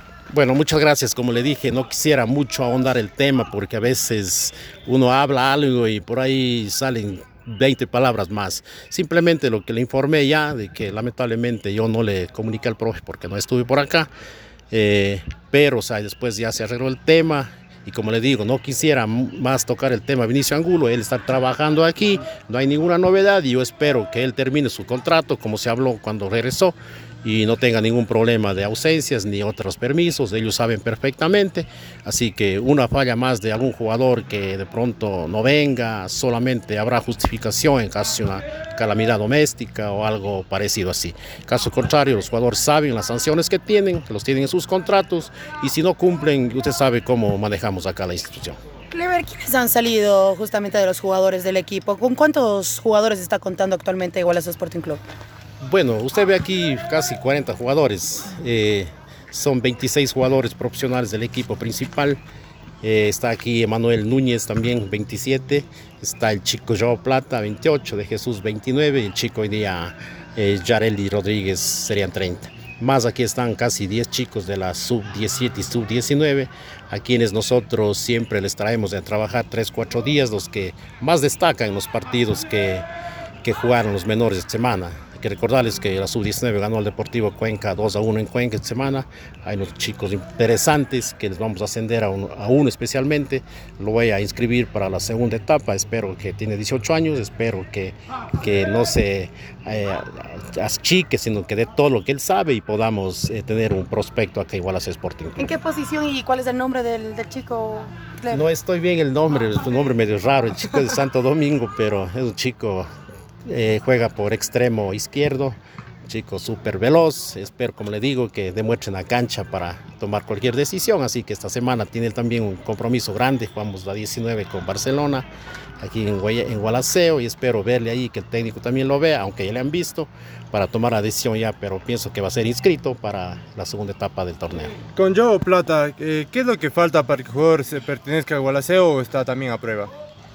Bueno, muchas gracias. Como le dije, no quisiera mucho ahondar el tema porque a veces uno habla algo y por ahí salen 20 palabras más. Simplemente lo que le informé ya de que lamentablemente yo no le comuniqué al profe porque no estuve por acá. Eh, pero o después ya se arregló el tema y como le digo, no quisiera más tocar el tema Vinicio Angulo, él está trabajando aquí, no hay ninguna novedad y yo espero que él termine su contrato como se habló cuando regresó y no tenga ningún problema de ausencias ni otros permisos, ellos saben perfectamente, así que una falla más de algún jugador que de pronto no venga, solamente habrá justificación en caso de una calamidad doméstica o algo parecido así. Caso contrario, los jugadores saben las sanciones que tienen, que los tienen en sus contratos y si no cumplen, usted sabe cómo manejamos acá la institución. Clever, ¿quiénes han salido justamente de los jugadores del equipo? ¿Con cuántos jugadores está contando actualmente Igualazo Sporting Club? Bueno, usted ve aquí casi 40 jugadores. eh, son 26 jugadores profesionales del equipo principal. Eh, está aquí Emanuel Núñez también, 27. Está el chico Joao Plata, 28. De Jesús, 29. Y el chico hoy día, eh, Yareli Rodríguez, serían 30. Más aquí están casi 10 chicos de la sub-17 y sub-19, a quienes nosotros siempre les traemos de trabajar 3-4 días, los que más destacan en los partidos que, que jugaron los menores de semana. Que recordarles que la sub-19 ganó al Deportivo Cuenca 2 a 1 en Cuenca esta semana. Hay unos chicos interesantes que les vamos a ascender a uno, a uno especialmente. Lo voy a inscribir para la segunda etapa. Espero que tiene 18 años. Espero que, que no se eh, achique, sino que dé todo lo que él sabe y podamos eh, tener un prospecto acá igual a Sporting. ¿En qué posición y cuál es el nombre del, del chico? Clever? No estoy bien el nombre, es un nombre medio raro. El chico es de Santo Domingo, pero es un chico eh, juega por extremo izquierdo, chico súper veloz. Espero, como le digo, que demuestre la cancha para tomar cualquier decisión. Así que esta semana tiene también un compromiso grande. Jugamos la 19 con Barcelona, aquí en, Guaya- en Gualaceo, y espero verle ahí, que el técnico también lo vea, aunque ya le han visto, para tomar la decisión ya. Pero pienso que va a ser inscrito para la segunda etapa del torneo. Con Joe Plata, eh, ¿qué es lo que falta para que el jugador se pertenezca al Gualaceo o está también a prueba?